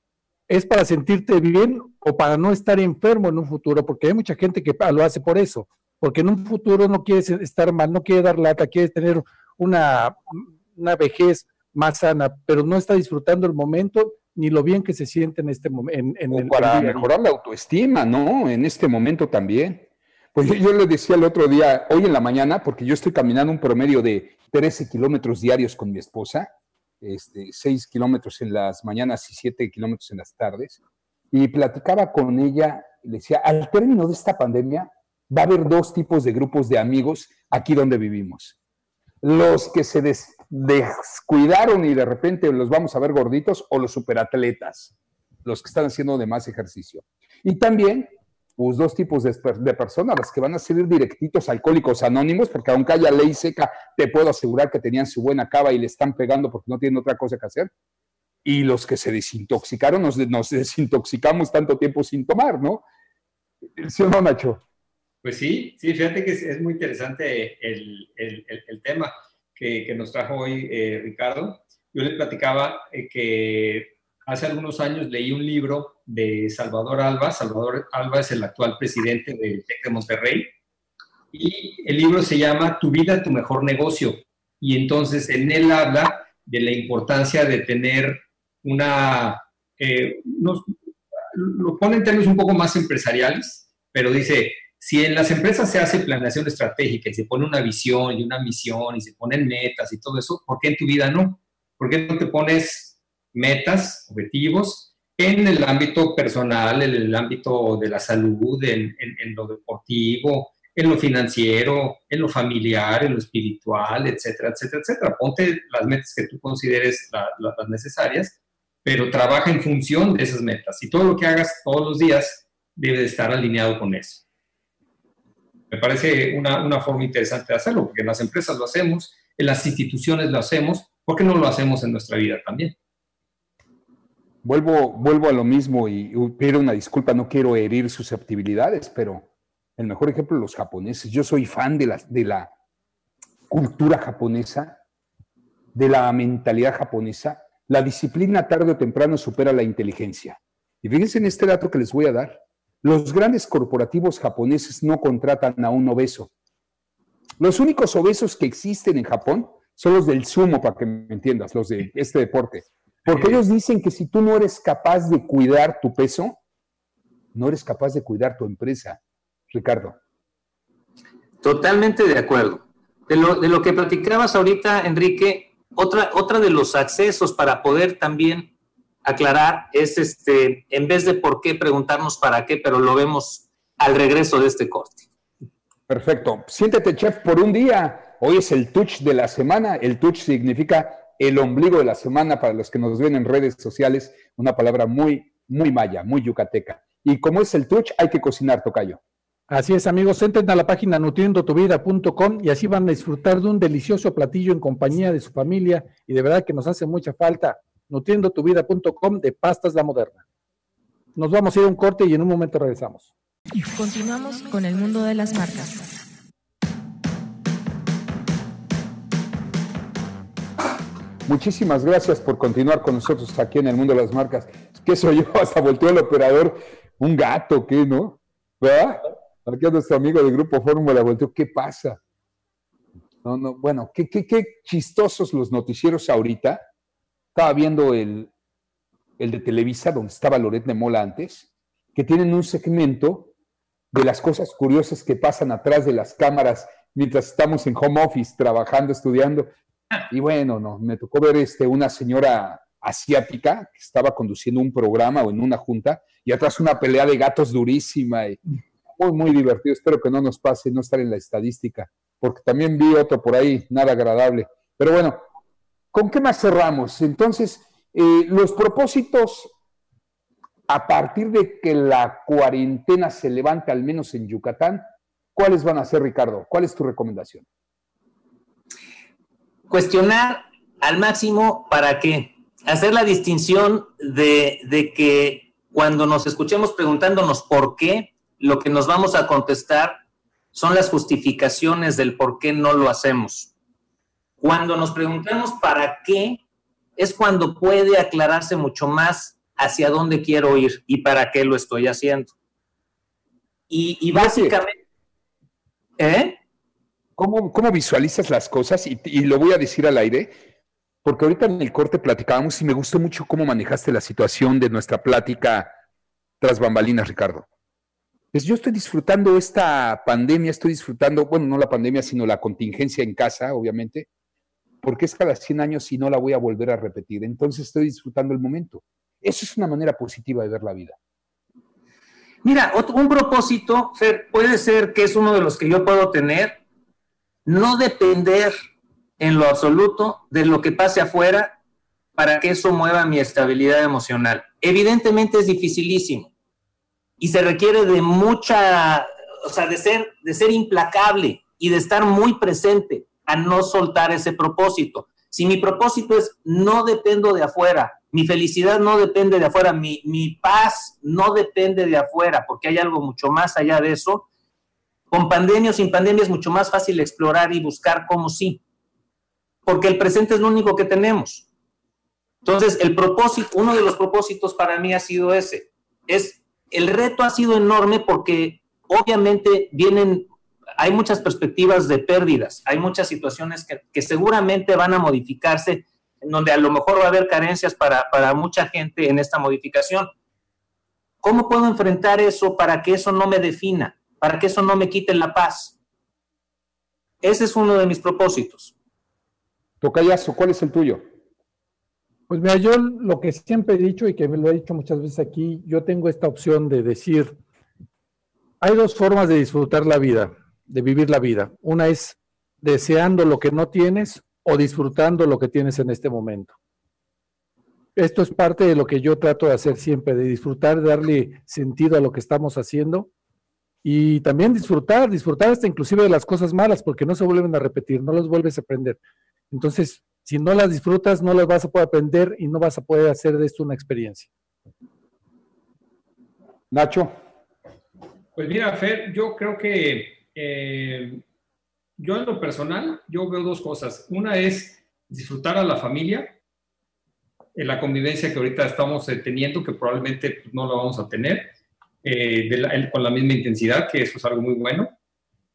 ¿Es para sentirte bien o para no estar enfermo en un futuro? Porque hay mucha gente que lo hace por eso. Porque en un futuro no quiere estar mal, no quiere dar lata, quiere tener una, una vejez más sana, pero no está disfrutando el momento ni lo bien que se siente en este momento. En, para mejorar la autoestima, ¿no? En este momento también. Pues yo, le decía el otro día, hoy en la mañana, porque yo estoy caminando un promedio de 13 kilómetros diarios con mi esposa, este, 6 kilómetros en las mañanas y 7 kilómetros en las tardes, y platicaba con ella, le decía, al término de esta pandemia va a haber dos tipos de grupos de amigos aquí donde vivimos. Los que se des descuidaron y de repente los vamos a ver gorditos o los superatletas, los que están haciendo de más ejercicio. Y también, pues dos tipos de, personas, las que van a ser directitos alcohólicos anónimos, porque aunque haya ley seca, te puedo asegurar que tenían su buena cava y le están pegando porque no tienen otra cosa que hacer. Y los que se desintoxicaron, nos, desintoxicamos tanto tiempo sin tomar, ¿no? ¿Sí o no, Nacho? Pues sí, sí, fíjate que es, muy interesante el tema que, nos trajo hoy eh, Ricardo. Yo le platicaba eh, que hace algunos años leí un libro de Salvador Alba. Salvador Alba es el actual presidente del TEC de Monterrey. Y el libro se llama Tu vida, tu mejor negocio. Y entonces en él habla de la importancia de tener una... Eh, lo pone en términos un poco más empresariales, pero dice, si en las empresas se hace planeación estratégica y se pone una visión y una misión y se ponen metas y todo eso, ¿por qué en tu vida no? ¿Por qué no te pones metas, objetivos en el ámbito personal, en el ámbito de la salud, en, lo deportivo, en lo financiero, en lo familiar, en lo espiritual, etcétera, etcétera, etcétera? Ponte las metas que tú consideres las necesarias, pero trabaja en función de esas metas y todo lo que hagas todos los días debe de estar alineado con eso. Me parece una, forma interesante de hacerlo, porque en las empresas lo hacemos, en las instituciones lo hacemos, ¿por qué no lo hacemos en nuestra vida también? Vuelvo, vuelvo a lo mismo y pido una disculpa, no quiero herir susceptibilidades, pero el mejor ejemplo, los japoneses. Yo soy fan de la, de la cultura japonesa, de la mentalidad japonesa. La disciplina tarde o temprano supera la inteligencia. Y fíjense en este dato que les voy a dar. Los grandes corporativos japoneses no contratan a un obeso. Los únicos obesos que existen en Japón son los del sumo, para que me entiendas, los de este deporte. Porque ellos dicen que si tú no eres capaz de cuidar tu peso, no eres capaz de cuidar tu empresa. Ricardo. Totalmente de acuerdo. De lo, que platicabas ahorita, Enrique, otra, otra de los accesos para poder también aclarar es, este, en vez de por qué, preguntarnos para qué, pero lo vemos al regreso de este corte. Perfecto. Siéntete, chef, por un día. Hoy es el touch de la semana. El touch significa el ombligo de la semana para los que nos ven en redes sociales. Una palabra muy, muy maya, muy yucateca. Y como es el touch, hay que cocinar, tocayo. Así es, amigos. Entren a la página nutriendotuvida.com y así van a disfrutar de un delicioso platillo en compañía de su familia. Y de verdad que nos hace mucha falta nutriendotuvida.com de Pastas La Moderna. Nos vamos a ir a un corte y en un momento regresamos. Continuamos con el mundo de las marcas. Muchísimas gracias por continuar con nosotros aquí en el mundo de las marcas. ¿Qué soy yo? Hasta volteó el operador. Un gato, ¿qué no? ¿Verdad? Aquí a nuestro amigo del Grupo Fórmula volteó. ¿Qué pasa? No, no, bueno, qué, qué, qué chistosos los noticieros ahorita. Estaba viendo el, el de Televisa, donde estaba Loret Mola antes, que tienen un segmento de las cosas curiosas que pasan atrás de las cámaras mientras estamos en home office, trabajando, estudiando. Y bueno, no, me tocó ver este, una señora asiática que estaba conduciendo un programa o en una junta y atrás una pelea de gatos durísima y muy, muy divertido. Espero que no nos pase no estar en la estadística, porque también vi otro por ahí, nada agradable. Pero bueno, ¿con qué más cerramos? Entonces, eh, los propósitos a partir de que la cuarentena se levante, al menos en Yucatán, ¿cuáles van a ser, Ricardo? ¿Cuál es tu recomendación? Cuestionar al máximo para qué. Hacer la distinción de, de que cuando nos escuchemos preguntándonos por qué, lo que nos vamos a contestar son las justificaciones del por qué no lo hacemos. Cuando nos preguntamos para qué, es cuando puede aclararse mucho más hacia dónde quiero ir y para qué lo estoy haciendo. Y, básicamente... ¿Eh? ¿Cómo, ¿Cómo, visualizas las cosas? Y, y, lo voy a decir al aire, porque ahorita en el corte platicábamos y me gustó mucho cómo manejaste la situación de nuestra plática tras bambalinas, Ricardo. Pues yo estoy disfrutando esta pandemia, estoy disfrutando, bueno, no la pandemia, sino la contingencia en casa, obviamente, porque es cada 100 años y no la voy a volver a repetir. Entonces estoy disfrutando el momento. Eso es una manera positiva de ver la vida. Mira, un propósito, Fer, puede ser que es uno de los que yo puedo tener, no depender en lo absoluto de lo que pase afuera para que eso mueva mi estabilidad emocional. Evidentemente es dificilísimo y se requiere de mucha, o sea, de ser, de ser implacable y de estar muy presente a no soltar ese propósito. Si mi propósito es no dependo de afuera, mi felicidad no depende de afuera, mi, mi paz no depende de afuera, porque hay algo mucho más allá de eso, con pandemia o sin pandemia es mucho más fácil explorar y buscar cómo sí, porque el presente es lo único que tenemos. Entonces, el propósito, uno de los propósitos para mí ha sido ese, es el reto ha sido enorme porque obviamente vienen, hay muchas perspectivas de pérdidas, hay muchas situaciones que, seguramente van a modificarse, en donde a lo mejor va a haber carencias para, para mucha gente en esta modificación. ¿Cómo puedo enfrentar eso para que eso no me defina, para que eso no me quite la paz? Ese es uno de mis propósitos. Tocayazo, ¿cuál es el tuyo? Pues mira, yo lo que siempre he dicho y que me lo he dicho muchas veces aquí, yo tengo esta opción de decir, hay dos formas de disfrutar la vida, de vivir la vida. Una es deseando lo que no tienes o disfrutando lo que tienes en este momento. Esto es parte de lo que yo trato de hacer siempre, de disfrutar, de darle sentido a lo que estamos haciendo y también disfrutar, disfrutar hasta inclusive de las cosas malas, porque no se vuelven a repetir, no las vuelves a aprender. Entonces, si no las disfrutas, no las vas a poder aprender y no vas a poder hacer de esto una experiencia. Nacho. Pues mira, Fer, yo creo que eh, yo en lo personal, yo veo dos cosas. Una es disfrutar a la familia, en la convivencia que ahorita estamos eh, teniendo, que probablemente pues, no lo vamos a tener eh, con la misma intensidad, que eso es algo muy bueno.